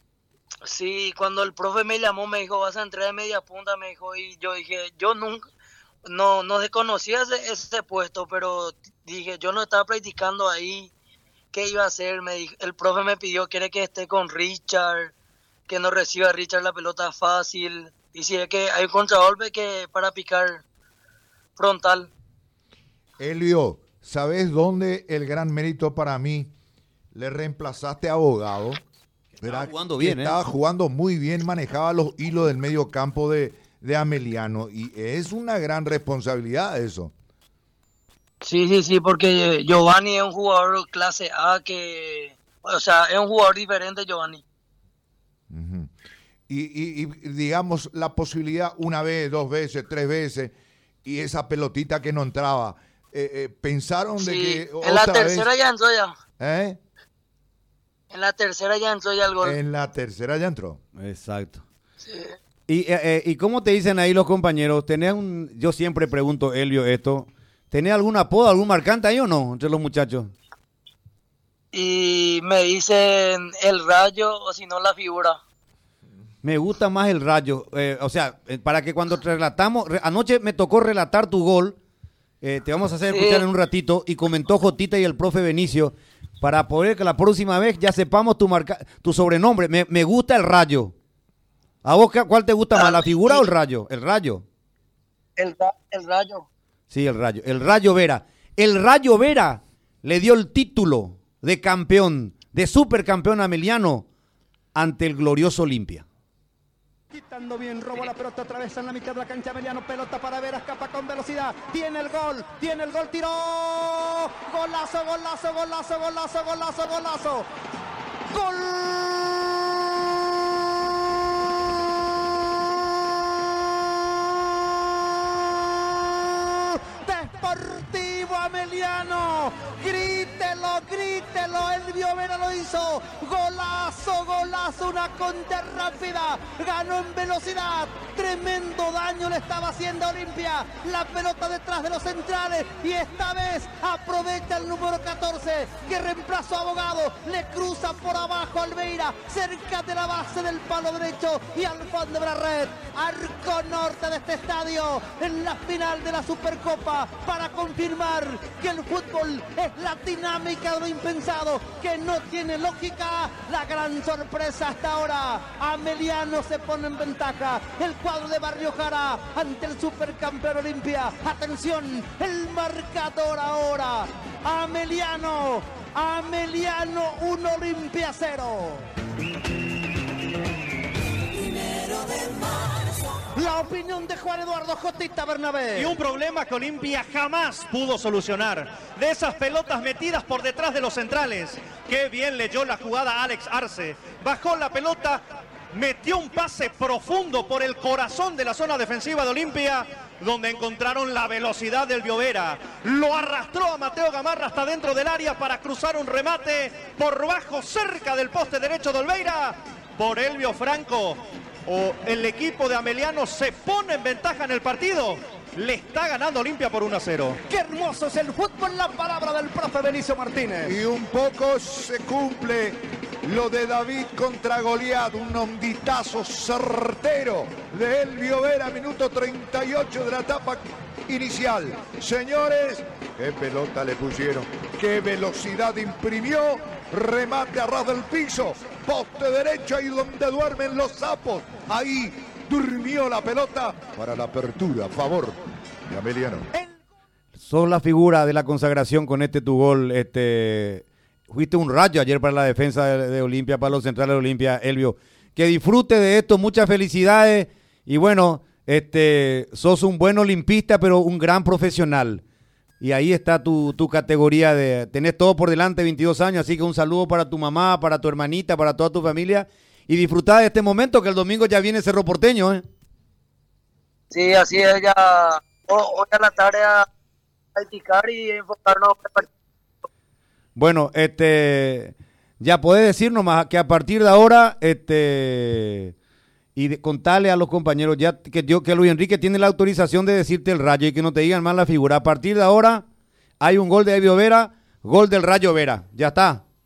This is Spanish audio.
Sí, cuando el profe me llamó, me dijo, vas a entrar de media punta, me dijo, y yo dije, yo nunca, no, no desconocía ese, ese puesto, pero dije, yo no estaba practicando ahí, ¿qué iba a hacer? Me dijo, el profe me pidió, quiere que esté con Richard, que no reciba Richard la pelota fácil, y si es que hay un contragolpe que para picar frontal. Elvio, ¿sabes dónde el gran mérito para mí? Le reemplazaste a abogado. ¿verdad? jugando Que bien, ¿eh? Estaba jugando muy bien, manejaba los hilos del medio campo de, de Ameliano. Y es una gran responsabilidad eso. Sí, sí, sí, porque Giovanni es un jugador clase A que, o sea, es un jugador diferente Giovanni. Y, y- y, digamos la posibilidad una vez, dos veces, tres veces, y esa pelotita que no entraba. eh, eh, pensaron de Sí, que en la tercera vez, ya entró ya. ¿eh? En la tercera ya entró ya el gol. En la tercera ya entró. Exacto. ¿Y, eh, eh, ¿Y cómo te dicen ahí los compañeros? ¿Tenés un, yo siempre pregunto, Elvio, esto. ¿Tenés algún apodo, algún marcante ahí o no entre los muchachos? Y me dicen el rayo o si no la figura. Me gusta más el rayo. eh, o sea, eh, para que cuando te relatamos, re- anoche me tocó relatar tu gol. eh, te vamos a hacer escuchar en un ratito. Y comentó Jotita y el profe Benicio. Para poder que la próxima vez ya sepamos tu marca, tu sobrenombre. Me, me gusta el rayo. ¿A vos cuál te gusta más, la figura o el rayo? El rayo. El, el rayo. Sí, el Rayo. El Rayo Vera. El Rayo Vera le dio el título de campeón, de supercampeón ameliano ante el glorioso Olimpia. Quitando bien, robó la pelota otra vez en la mitad de la cancha. Emiliano, pelota para ver, escapa con velocidad. Tiene el gol, tiene el gol, tiró. Golazo, golazo, golazo, golazo, golazo, golazo. Gol. Deportivo Ameliano. Grítelo, grítelo. Elvio Vera lo hizo. Golazo, golazo. Una contra rápida. Ganó en velocidad. Tremendo daño le estaba haciendo Olimpia. La pelota detrás de los centrales. Y esta vez aprovecha el número 14 que reemplazó a Abogado. Le cruza por abajo a Alveira. Cerca de la base del palo derecho. Y al fondo de la red. Arco norte de este estadio. En la final de la Supercopa. Para confirmar que el fútbol es la dinámica de lo impensado. Que no tiene lógica. La gran sorpresa hasta ahora. Ameliano se pone en ventaja. El cuadro de Barrio Jara ante el supercampeón Olimpia. Atención, el marcador ahora. Ameliano. Ameliano 1 Olimpia 0. La opinión de Juan Eduardo Jotita Bernabé. Y un problema que Olimpia jamás pudo solucionar. De esas pelotas metidas por detrás de los centrales. Qué bien leyó la jugada Alex Arce. Bajó la pelota, metió un pase profundo por el corazón de la zona defensiva de Olimpia, donde encontraron la velocidad del Biovera. Lo arrastró a Mateo Gamarra hasta dentro del área para cruzar un remate por bajo, cerca del poste derecho de Olveira. Por Elvio Franco, o el equipo de Ameliano se pone en ventaja en el partido. Le está ganando Olimpia por 1 a 0. Qué hermoso es el fútbol, la palabra del profe Benicio Martínez. Y un poco se cumple lo de David contra Goliat, un onditazo certero de Elvio Vera, minuto 38 de la etapa inicial. Señores, qué pelota le pusieron, qué velocidad imprimió, remate a ras del piso, poste derecho ahí donde duermen los sapos, ahí durmió la pelota para la apertura a favor de Ameliano. El sos la figura de la consagración con este tu gol. Este, fuiste un rayo ayer para la defensa de, Olimpia, para los centrales de Olimpia, Elvio. Que disfrute de esto, muchas felicidades. Y bueno, este, sos un buen olimpista, pero un gran profesional. Y ahí está tu, tu categoría de. Tenés todo por delante, 22 años. Así que un saludo para tu mamá, para tu hermanita, para toda tu familia. Y disfrutar de este momento que el domingo ya viene Cerro Porteño. ¿eh? Sí, así es, ya ho- hoy a la tarde a practicar y enfocarnos en el partido. Bueno, este. Ya podés decir nomás que a partir de ahora, este. Y de- contarle a los compañeros ya que, yo, que Luis Enrique tiene la autorización de decirte el rayo y que no te digan más la figura. A partir de ahora hay un gol de Evio Vera, gol del Rayo Vera. Ya está.